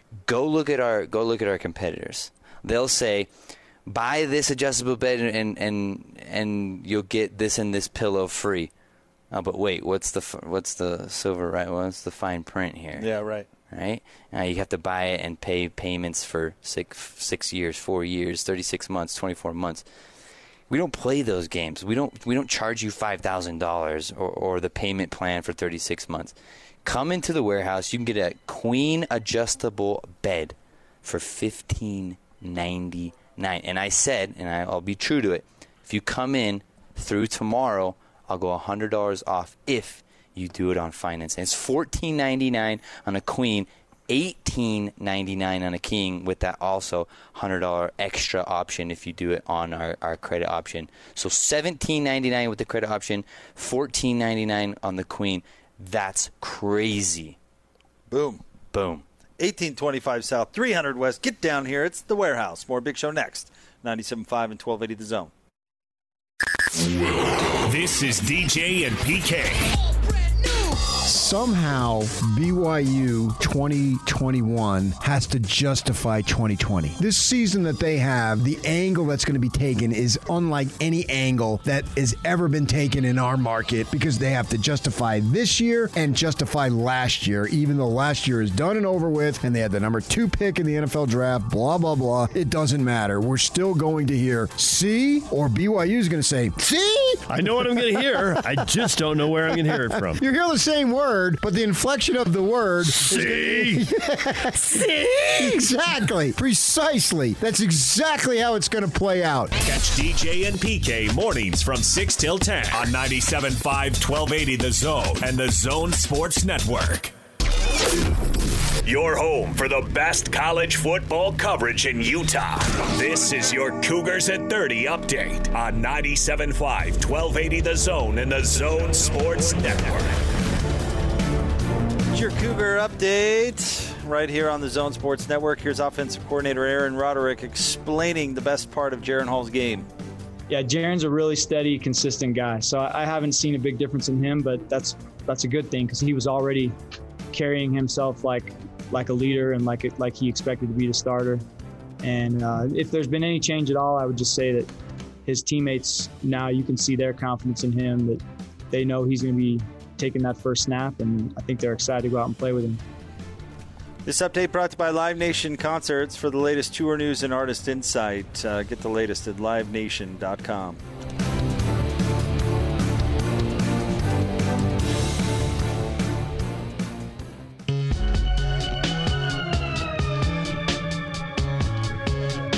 go look at our go look at our competitors. They'll say, buy this adjustable bed and and and you'll get this and this pillow free. Oh, but wait, what's the what's the silver right? What's the fine print here? Yeah, right. right? Uh, you have to buy it and pay payments for six six years, four years, thirty six months, twenty four months. We don't play those games. We don't we don't charge you five thousand dollars or or the payment plan for thirty six months. Come into the warehouse. You can get a queen adjustable bed for fifteen ninety nine. And I said, and I, I'll be true to it. If you come in through tomorrow, I'll go hundred dollars off if you do it on finance. It's fourteen ninety nine on a queen, eighteen ninety nine on a king with that also hundred dollar extra option if you do it on our, our credit option. So seventeen ninety nine with the credit option, fourteen ninety nine on the queen. That's crazy. Boom. Boom. 1825 South, 300 West. Get down here. It's the warehouse. More Big Show next. 97.5 and 1280 The Zone. This is DJ and PK. Somehow, BYU 2021 has to justify 2020. This season that they have, the angle that's going to be taken is unlike any angle that has ever been taken in our market because they have to justify this year and justify last year, even though last year is done and over with and they had the number two pick in the NFL draft, blah, blah, blah. It doesn't matter. We're still going to hear, see, or BYU is going to say, see? I know what I'm going to hear. I just don't know where I'm going to hear it from. You hear the same word, but the inflection of the word. See? See? Exactly. Precisely. That's exactly how it's going to play out. Catch DJ and PK mornings from 6 till 10 on 97.5 1280 The Zone and The Zone Sports Network. Your home for the best college football coverage in Utah. This is your Cougars at 30 update on 97.5 1280 The Zone and The Zone Sports Network. Your Cougar update right here on the Zone Sports Network. Here's offensive coordinator Aaron Roderick explaining the best part of Jaren Hall's game. Yeah, Jaren's a really steady, consistent guy. So I haven't seen a big difference in him, but that's that's a good thing because he was already carrying himself like like a leader and like like he expected to be the starter. And uh, if there's been any change at all, I would just say that his teammates now you can see their confidence in him that they know he's going to be taking that first snap, and I think they're excited to go out and play with him. This update brought to you by Live Nation Concerts. For the latest tour news and artist insight, uh, get the latest at livenation.com.